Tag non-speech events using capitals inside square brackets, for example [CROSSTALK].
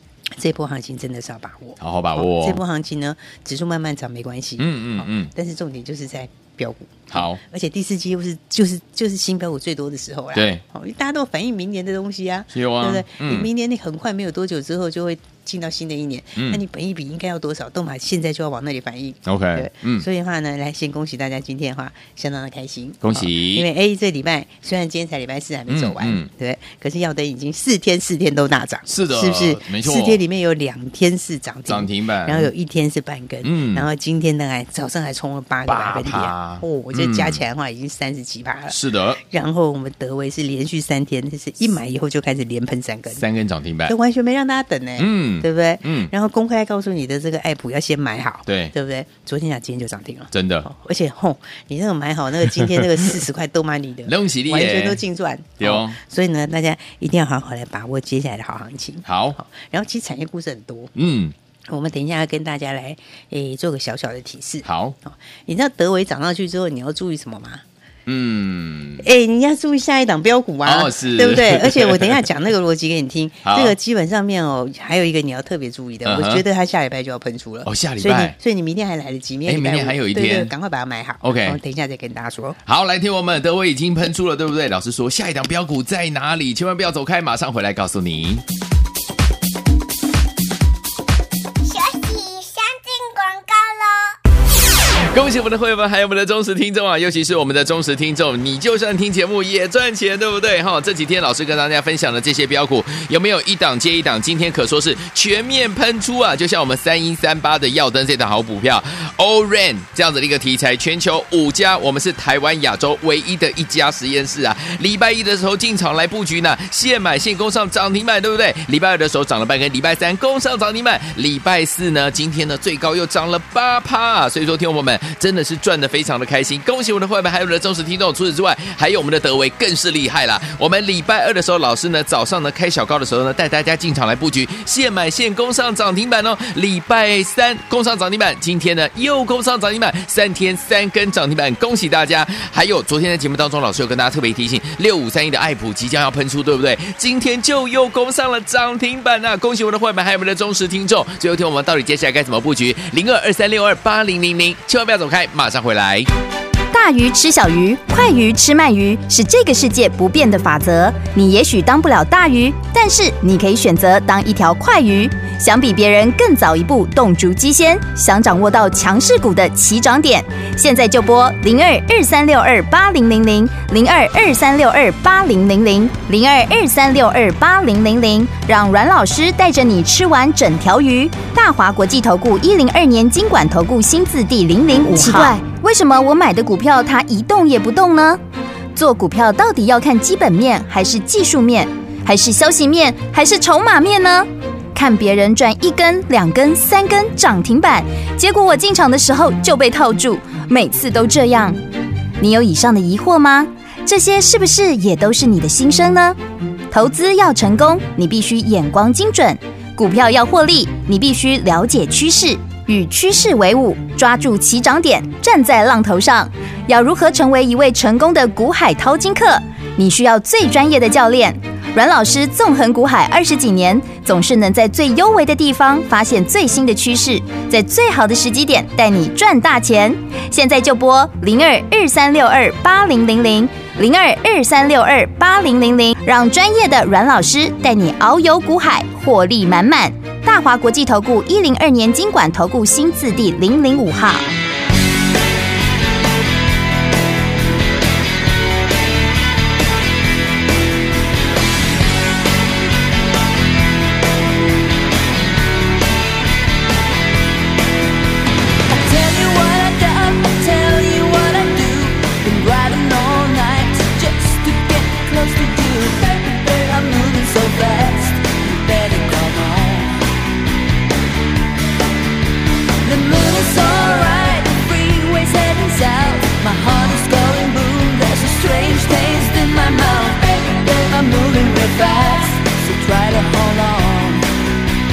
这波行情真的是要把握，好好把握哦，这波行情呢，指数慢慢涨没关系，嗯嗯哦嗯，但是重点就是在标股。好而且第四季又是就是就是新标股最多的时候啦。对哦，因为大家都反映明年的东西啊，是啊对不对？嗯你明年你很快没有多久之后就会进到新的一年，嗯那你本益比应该要多少？都买现在就要往那里反映。 ，OK，对，嗯，所以的话呢，来先恭喜大家今天的话相当的开心，恭喜哦因为 A 这礼拜虽然今天才礼拜四还没走完，嗯嗯对，可是耀登已经四天四天都大涨，是的是不是？没错四天里面有两天是涨停，涨停板然后有一天是半根，嗯然后今天呢，还早上还冲了八个百分点， 8%哦，我觉得加起来的话已经三十几趴了。是的，然后我们德威是连续三天，就是一买以后就开始连喷三根，三根涨停板都，完全没让大家等呢、嗯对不对？嗯然后公开告诉你的这个爱普要先买好，对对不对？昨天啊讲今天就涨停了。真的哦，而且吼，你那个买好那个今天那个四十块都买你 [LAUGHS] 的，恭喜你耶完全都净赚。对哦所以呢，大家一定要好好来把握接下来的好行情。哦好，然后其实产业故事很多，嗯，我们等一下要跟大家来诶做个小小的提示。好，哦，你知道德维涨上去之后你要注意什么吗？嗯，哎，你要注意下一档标股啊，哦是对不对？而且我等一下讲那个逻辑给你听 [LAUGHS] 好，这个基本上面哦，还有一个你要特别注意的，嗯哼我觉得它下礼拜就要喷出了。哦下礼拜所以你所以你明天还来得及，明天礼拜哎明天五还有一对对天赶快把它买好。 OK 我等一下再跟大家说。好，来听我们德威已经喷出了，对不对？老师说下一档标股在哪里？千万不要走开，马上回来告诉你。学习先进广告喽。恭喜我们的会员们，还有我们的忠实听众啊，尤其是我们的忠实听众，你就算听节目也赚钱，对不对？哈，这几天老师跟大家分享的这些标股，有没有一档接一档？今天可说是全面喷出啊！就像我们三一三八的耀登这档好股票 o r a n 这样子的一个题材，全球五家，我们是台湾亚洲唯一的一家实验室啊。礼拜一的时候进场来布局呢，现买现攻上涨停板，对不对？礼拜二的时候涨了半根，礼拜三攻上涨停板，礼拜四呢，今天呢最高又涨了八趴、所以说听我们真的是赚的非常的开心，恭喜我们的会员，还有我们的忠实听众。除此之外，还有我们的德维更是厉害啦。我们礼拜二的时候，老师呢早上呢开小高的时候呢，带大家进场来布局，现买现攻上涨停板哦。礼拜三攻上涨停板，今天呢又攻上涨停板，三天三根涨停板，恭喜大家！还有昨天的节目当中，老师有跟大家特别提醒，六五三一的爱普即将要喷出，对不对？今天就又攻上了涨停板啊！恭喜我们的会员，还有我们的忠实听众。最后一天我们到底接下来该怎么布局？零二二三六二八零零零，千万不要走开，马上回来。大鱼吃小鱼，快鱼吃慢鱼，是这个世界不变的法则。你也许当不了大鱼，但是你可以选择当一条快鱼。想比别人更早一步动足机先，想掌握到强势股的起涨点，现在就拨零二二三六二八零零零零二二三六二八零零零零二二三六二八零零零，让阮老师带着你吃完整条鱼。大华国际投顾一零二年经管投顾新字第零零五号。奇怪为什么我买的股票它一动也不动呢？做股票到底要看基本面还是技术面？还是消息面，还是筹码面呢？看别人赚一根、两根、三根涨停板，结果我进场的时候就被套住，每次都这样。你有以上的疑惑吗？这些是不是也都是你的心声呢？投资要成功，你必须眼光精准；股票要获利，你必须了解趋势，与趋势为伍，抓住起涨点，站在浪头上。要如何成为一位成功的股海淘金客？你需要最专业的教练。阮老师纵横股海二十几年，总是能在最优微的地方发现最新的趋势，在最好的时机点带你赚大钱。现在就拨零二二三六二八零零零零二二三六二八零零零，让专业的阮老师带你遨游股海，获利满满。大华国际投顾一零二年经管投顾新字第零零五号。 Tell you what I done, tell you what I do. Been riding all night just to get close to you. Baby, babe, I'm moving so fast. You better come on. The moon is alright, the freeway's heading south. My heart is going boom, there's a strange taste in my mouth. Baby, babe, I'm moving real fast, so try to hold on.